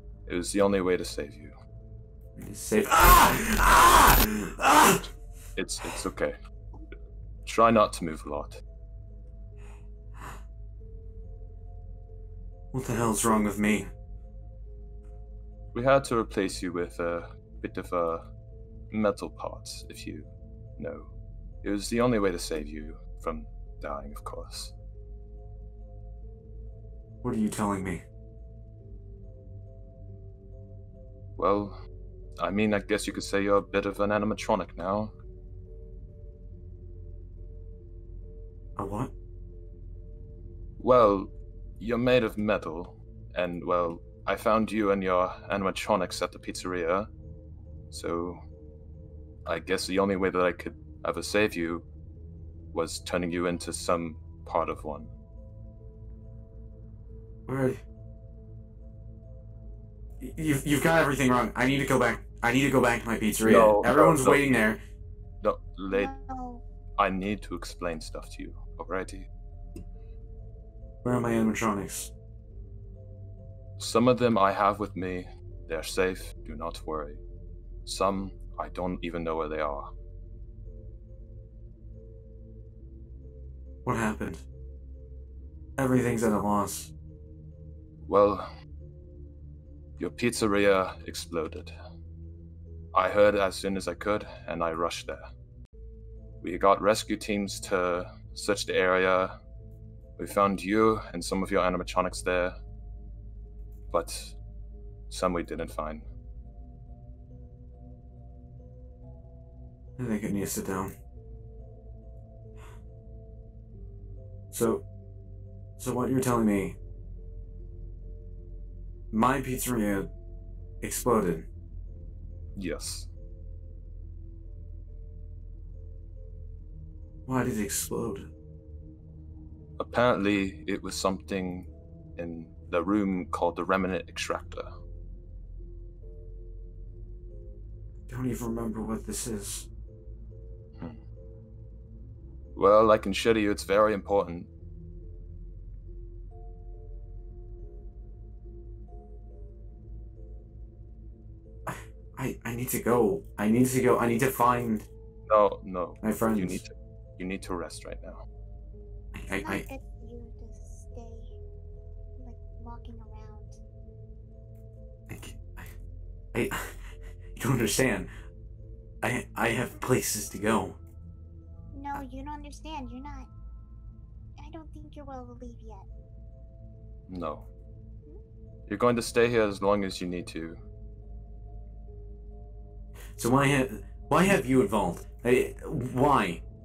It was the only way to save you. It's safe. Ah! Ah! Ah! It's it's okay. Try not to move a lot. What the hell's wrong with me? We had to replace you with a bit of a metal part, if you know. It was the only way to save you from dying, of course. What are you telling me? Well, I mean, I guess you could say you're a bit of an animatronic now. A what? Well, you're made of metal, and well, I found you and your animatronics at the pizzeria, so I guess the only way that I could ever save you was turning you into some part of one. Where? You've you've got everything wrong. I need to go back. I need to go back to my pizzeria. No, no, Everyone's no. waiting there. No, late. no. I need to explain stuff to you, alrighty? Where are my animatronics? Some of them I have with me. They're safe, do not worry. Some, I don't even know where they are. What happened? Everything's at a loss. Well, your pizzeria exploded. I heard as soon as I could, and I rushed there. We got rescue teams to search the area. We found you and some of your animatronics there, but some we didn't find. I think I need to sit down. So, so what you're telling me? My pizzeria exploded. Yes. Why did it explode? Apparently, it was something in the room called the remnant extractor. Don't even remember what this is. Well, I can assure you it's very important. I I need to go. I need to go. I need to find No, no. my friends. You need to you need to rest right now. I, Not I, good for you to stay, like, walking around. I, ca- I, I. You don't understand. I I have places to go. No, you don't understand. You're not. I don't think you're well to leave yet. No. Hmm? You're going to stay here as long as you need to. So why have why have you involved? Why? Why,